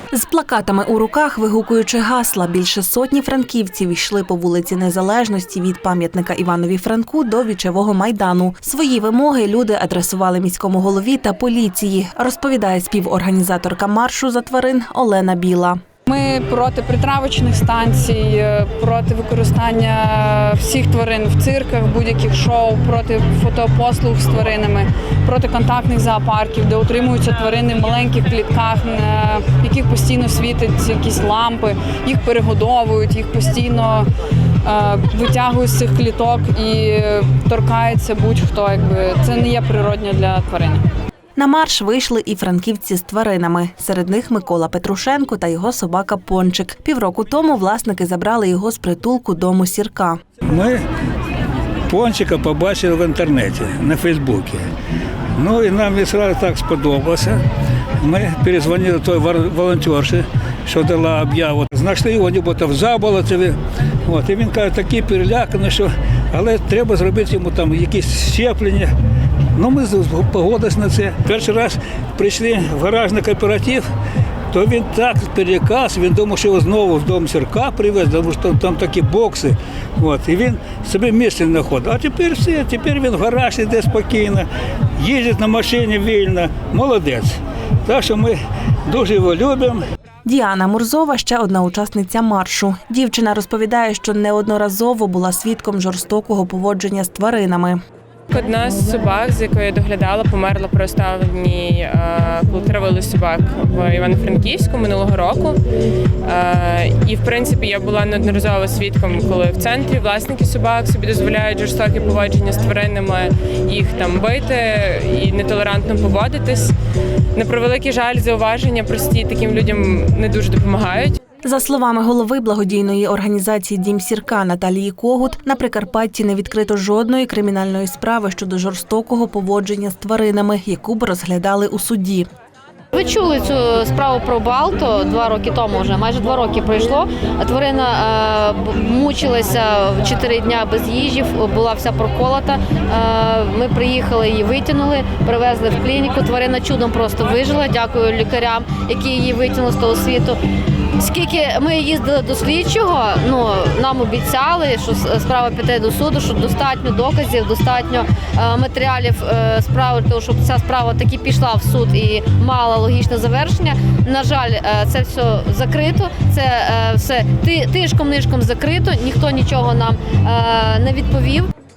З плакатами у руках, вигукуючи гасла, більше сотні франківців йшли по вулиці Незалежності від пам'ятника Іванові Франку до вічевого майдану. Свої вимоги люди адресували міському голові та поліції, розповідає співорганізаторка маршу за тварин Олена Біла. Ми проти притравочних станцій, е, проти використання всіх тварин в цирках, будь-яких шоу, проти фотопослуг з тваринами, проти контактних зоопарків, де утримуються тварини в маленьких клітках, на яких постійно світять якісь лампи, їх перегодовують, їх постійно е, витягують з цих кліток і торкається будь-хто. Якби це не є природньо для тварини. На марш вийшли і франківці з тваринами. Серед них Микола Петрушенко та його собака Пончик. Півроку тому власники забрали його з притулку дому сірка. Ми пончика побачили в інтернеті на Фейсбуці. Ну і нам відразу так сподобалося. Ми перезвонили той волонтерші, що дала об'яву. Знайшли його нібито в заболотові. От, і він каже, такий переляканий, що але треба зробити йому там якісь щеплення. Ну, ми погодились на це. Перший раз прийшли в гаражний кооператив, то він так перелякався, він думав, що його знову в дом сірка привез, тому що там такі бокси. От, і він собі місце не знаходив. А тепер все, тепер він в гараж іде спокійно, їздить на машині вільно, молодець. Так що ми дуже його любимо. Діана Мурзова ще одна учасниця маршу. Дівчина розповідає, що неодноразово була свідком жорстокого поводження з тваринами. Одна з собак, з якої я доглядала, померла при останній, е, коли травили собак в Івано-Франківську минулого року. Е, І в принципі я була неодноразово свідком, коли в центрі власники собак собі дозволяють жорстоке поводження з тваринами, їх там бити і нетолерантно поводитись. На превеликий жаль, зауваження прості таким людям не дуже допомагають. За словами голови благодійної організації Дім сірка Наталії Когут, на Прикарпатті не відкрито жодної кримінальної справи щодо жорстокого поводження з тваринами, яку б розглядали у суді. Ви чули цю справу про Балто два роки тому вже, майже два роки пройшло. Тварина е, мучилася чотири дня без їжі, була вся проколота. Е, ми приїхали, її витягнули, привезли в клініку. Тварина чудом просто вижила. Дякую лікарям, які її витягнули з того світу. Скільки ми їздили до слідчого, ну нам обіцяли, що справа піде до суду, що достатньо доказів, достатньо е, матеріалів е, справи, того, щоб ця справа таки пішла в суд і мала логічне завершення. На жаль, е, це все закрито. Це е, все ти тишком нишком закрито. Ніхто нічого нам е, не відповів.